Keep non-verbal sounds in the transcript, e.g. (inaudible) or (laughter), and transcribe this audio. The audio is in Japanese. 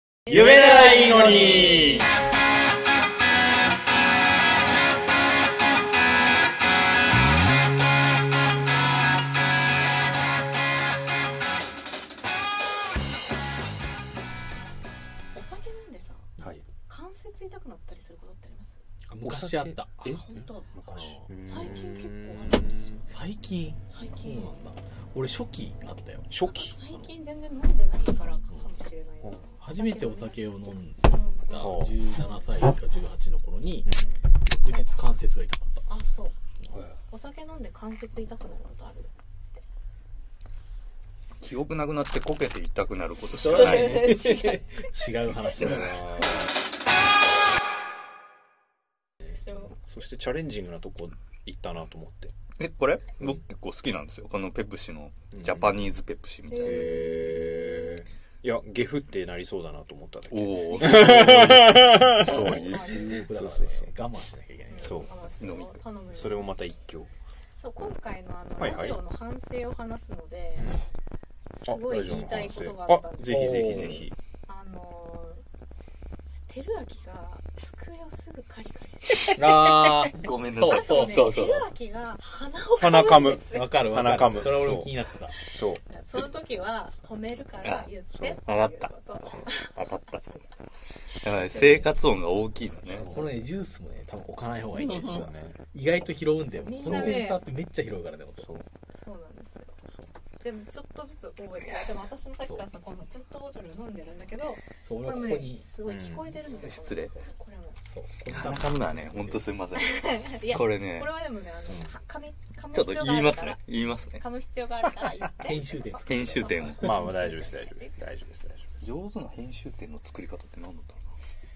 夢ならいいのにお酒飲んでさはい関節痛くなったりすることってあります昔あったあ本当昔最近結構あるんですよ最近最そう近なんだ俺初期あったよ初期最近全然飲んでないからかもしれないな初めてお酒を飲んうんだうん17歳か18の頃に翌日関節が痛かったあそうお酒飲んで関節痛くなることある記憶なくなってこけて痛くなることしかない違ね。う話だなでしょそしてチャレンジングなとこ行ったなと思ってえ、これ僕結構好きなんですよ。このペプシの、ジャパニーズペプシみたいな。へえいやゲフってなりそうだなと思っただけおお。そういう。 (laughs) 僕だからそうねそう我慢しなきゃいけないからそうあの飲み頼むよそれをまた一挙そう今回のあのはいラはいジオの反省を話すので、あすごい言いたいことがあったんですぜひぜひぜひあのー、照明が机をすぐカリカリするあごめんなさい。そうそ照うそう。明が (laughs) 鼻鼻をかかむむーわかるわか鼻かるむそれ俺も気になってたそうその時は止めるから言ってってあわかったいうこと当たった。だから生活音が大きいのね。このねジュースもね多分置かない方がいいねそうだね意外と拾うんだよみんこなのね電車ってめっちゃ拾うからね音そうそうなんですよでもちょっとずつ覚えてないでも私もさっきからさこのペットボトル飲んでるんだけどそうこ俺れはもここねにすごい聞こえてるんですよ、うん失礼これもそうこ鼻かむのはね、ほんとすいません。いやこれねこれはでもねあの、は噛み噛むちょ必っと要があ言いるまかすらね。言いますね。噛む必要があるから言って編集点作編集点を。まあ大丈夫です大丈夫です大丈夫です大丈上手な編集点の作り方って何なん (laughs) だろ